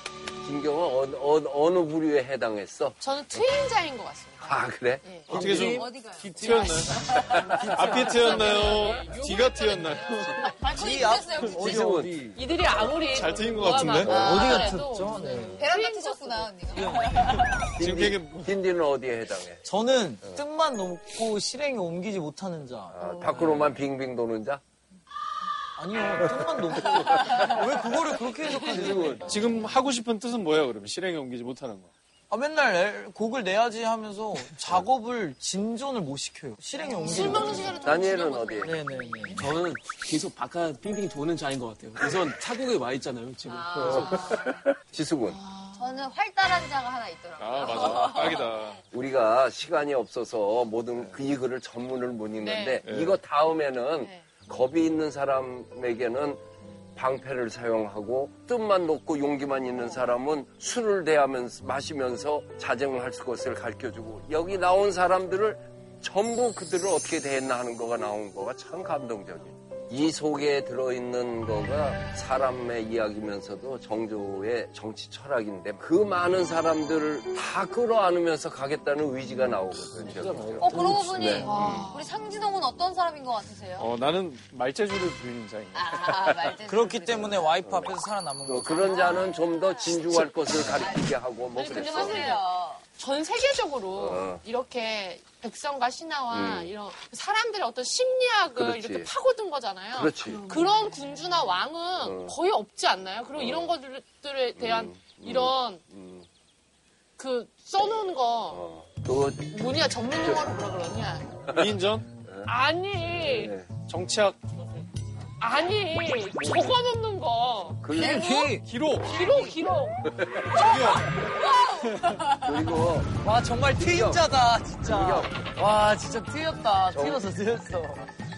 진경은 어, 어, 느 부류에 해당했어? 저는 트윈자인 것 같습니다. 아 그래? 예. 어떻게 좀 어디가요? 기 트였나요? 앞이 트였나요? 뒤가 트였나요? 발코니 있겠어요, 아, 지 그치? 승은 이들이 아무리 잘 트인 것 뭐가 같은데? 많다 어디가 하더라도 트였죠? 네. 네. 저는 베란다 트인 것 트셨구나 언니가. 지금 되게 딘디는 어디에 해당해? 저는 뜻만 넘고 실행에 옮기지 못하는 자. 어. 아, 밖으로만 빙빙 도는 자? 아니요, 뜻만 넘고. 왜 그거를 그렇게 해석하세요? 지금 하고 싶은 뜻은 뭐예요? 그러면 실행에 옮기지 못하는 거. 아, 맨날 앨- 곡을 내야지 하면서 작업을 진전을 못 시켜요. 실행에 옮기지 실망 못해요. 시간을 좀 다니엘은 지내고 어디에? 네네네. 저는 계속 바깥 빙빙 도는 자인 것 같아요. 우선 타국에 와 있잖아요, 지금. 그래서 지수군. 아. 저는 활달한 자가 하나 있더라고요. 아, 맞아. 딱이다. 우리가 시간이 없어서 모든 그 이 글을 전문을 못 읽는데 네. 이거 다음에는 네. 겁이 있는 사람에게는 방패를 사용하고 뜻만 높고 용기만 있는 사람은 술을 대하면서 마시면서 자정을 할 것을 가르쳐주고 여기 나온 사람들을 전부 그들을 어떻게 대했나 하는 거가 나온 거가 참 감동적이에요. 이 속에 들어있는 거가 사람의 이야기면서도 정조의 정치 철학인데 그 많은 사람들을 다 끌어안으면서 가겠다는 의지가 나오거든요. 어 그러고 보니 네. 우리 상진홍은 어떤 사람인 것 같으세요? 어, 나는 말재주를 부리는 자인 거. 아, 말재주. 그렇기 때문에 와이프 앞에서 살아남은 어, 거죠. 그런 자는 좀 더 진중할 것을 가리키게 하고 뭐 근데 그랬어. 사실 전 세계적으로 어. 이렇게 백성과 신하와 음. 이런 사람들의 어떤 심리학을 그렇지. 이렇게 파고든 거잖아요. 그렇지. 런 군주나 왕은 어. 거의 없지 않나요? 그리고 이런 것들에 대한 이런 음, 그 써놓은 거 어. 또 뭐냐 전문 용어로 뭐라 그러냐? 이인전? 아니 네. 정치학 아니 적어놓는 거 그리고, 기록! 기록 그렇죠. 기록 그리고 와, 정말 트인자다, 진짜. 와, 진짜 트였다. 정- 트였어, 트였어.